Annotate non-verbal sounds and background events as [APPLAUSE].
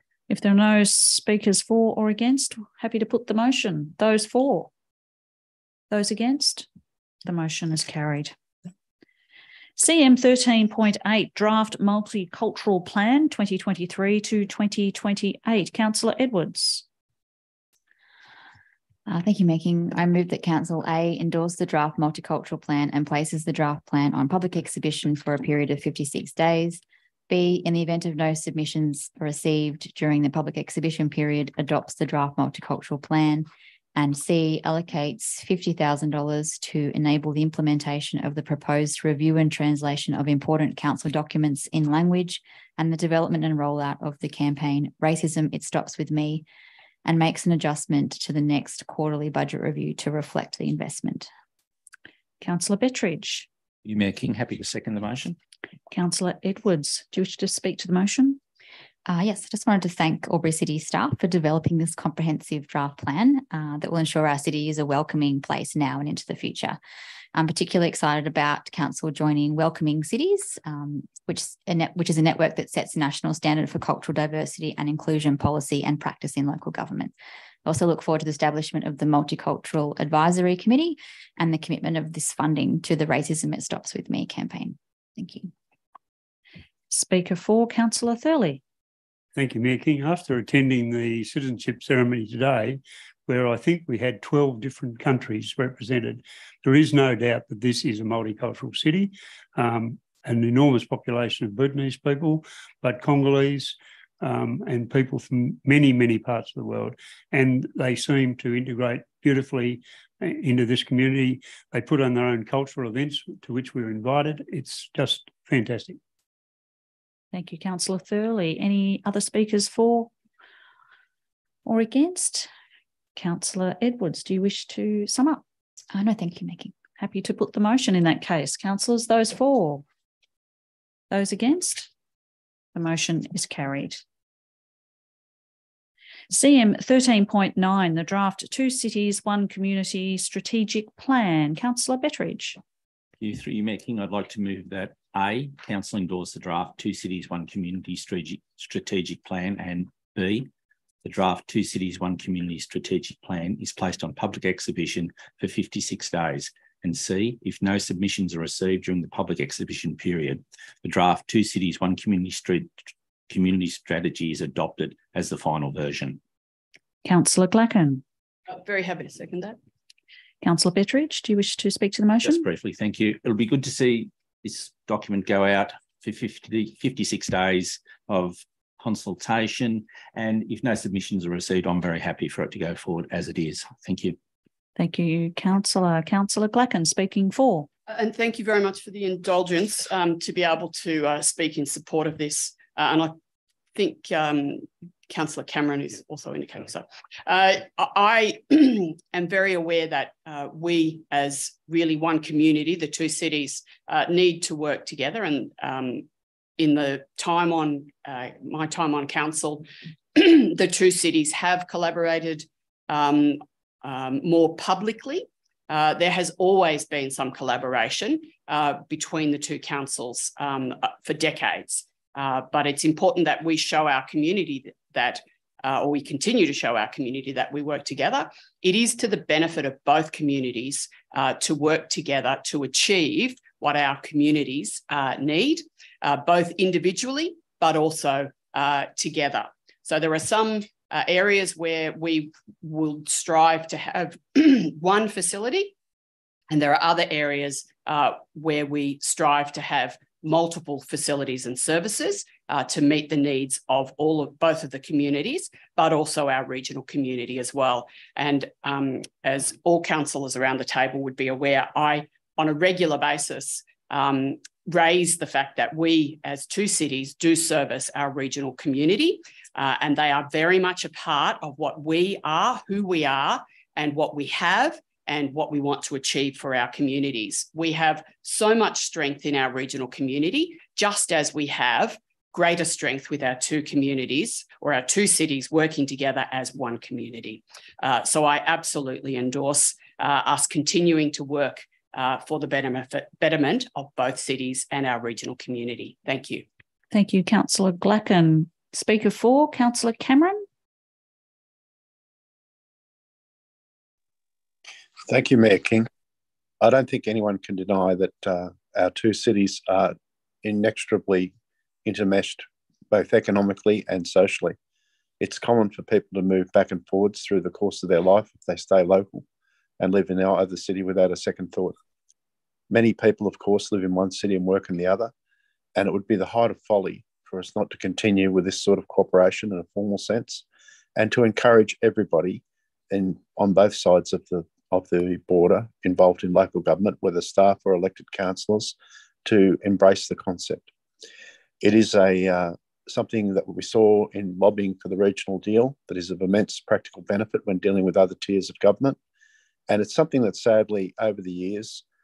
If there are no speakers for or against, happy to put the motion. Those for? Those against? The motion is carried. CM thirteen point eight, draft multicultural plan twenty twenty-three to twenty twenty-eight. Councillor Edwards. Uh, thank you, Mayor King. I move that Council A endorse the draft multicultural plan and places the draft plan on public exhibition for a period of fifty-six days. B, in the event of no submissions received during the public exhibition period, adopts the draft multicultural plan. And C allocates $50,000 to enable the implementation of the proposed review and translation of important council documents in language and the development and rollout of the campaign Racism It Stops With Me and makes an adjustment to the next quarterly budget review to reflect the investment. Councillor Bettridge. You, Mayor King, happy to second the motion. Councillor Edwards, do you wish to speak to the motion? Uh, yes, I just wanted to thank Albury City staff for developing this comprehensive draft plan uh, that will ensure our city is a welcoming place now and into the future. I'm particularly excited about council joining Welcoming Cities, um, which, which is a network that sets a national standard for cultural diversity and inclusion policy and practice in local government. I also look forward to the establishment of the Multicultural Advisory Committee and the commitment of this funding to the Racism It Stops With Me campaign. Thank you. Speaker for Councillor Thurley. Thank you, Mayor King. After attending the citizenship ceremony today, where I think we had 12 different countries represented, there is no doubt that this is a multicultural city, um, an enormous population of Bhutanese people, but Congolese, um, and people from many, many parts of the world. And they seem to integrate beautifully uh, into this community. They put on their own cultural events to which we were invited. It's just fantastic. Thank you, Councillor Thurley. Any other speakers for or against? Councillor Edwards, do you wish to sum up? Oh, no, thank you, Mickey. Happy to put the motion in that case. Councillors, those for? Those against? The motion is carried. CM 13.9, the draft Two Cities, One Community Strategic Plan. Councillor Bettridge. You through you, Mayor I'd like to move that A, Council endorse the draft Two Cities, One Community Strategic, Strategic Plan and B, the draft Two Cities, One Community Strategic Plan is placed on public exhibition for 56 days. And C, if no submissions are received during the public exhibition period, the draft Two Cities, One Community Street community strategy is adopted as the final version. Councillor Glachan. Uh, Very happy to second that. Councillor Betteridge, do you wish to speak to the motion? Just briefly, thank you. It'll be good to see this document go out for 50, 56 days of consultation. And if no submissions are received, I'm very happy for it to go forward as it is. Thank you. Thank you, councillor. Councillor Glachan speaking for. Uh, And thank you very much for the indulgence um, to be able to uh, speak in support of this. Uh, and I think um, Councillor Cameron is also indicating so. Uh, I [CLEARS THROAT] am very aware that uh, we, as really one community, the two cities, uh, need to work together. And um, in the time on uh, my time on council, [CLEARS THROAT] the two cities have collaborated um, um, more publicly uh, there has always been some collaboration uh, between the two councils um, for decades. Uh, but it's important that we show our community that, uh, or we continue to show our community that we work together. It is to the benefit of both communities uh, to work together to achieve what our communities need, both individually, but also together. So there are some uh, areas where we will strive to have [CLEARS THROAT] one facility, and there are other areas uh, where we strive to have multiple facilities and services uh, to meet the needs of all of both of the communities, but also our regional community as well. And um, as all councillors around the table would be aware, I, on a regular basis, um, raise the fact that we, as two cities, do service our regional community. Uh, and they are very much a part of what we are, who we are, and what we have, and what we want to achieve for our communities. We have so much strength in our regional community, just as we have greater strength with our two communities or our two cities working together as one community. Uh, so I absolutely endorse uh, us continuing to work uh, for the betterment, of both cities and our regional community. Thank you. Thank you, Councillor Glachan. Speaker for, Councillor Cameron. Thank you, Mayor King. I don't think anyone can deny that uh, our two cities are inextricably intermeshed, both economically and socially. It's common for people to move back and forwards through the course of their life if they stay local and live in our other city without a second thought. Many people, of course, live in one city and work in the other, and it would be the height of folly for us not to continue with this sort of cooperation in a formal sense and to encourage everybody in, on both sides of the of the border involved in local government, whether staff or elected councillors, to embrace the concept. It is a uh, something that we saw in lobbying for the regional deal that is of immense practical benefit when dealing with other tiers of government. And it's something that sadly over the years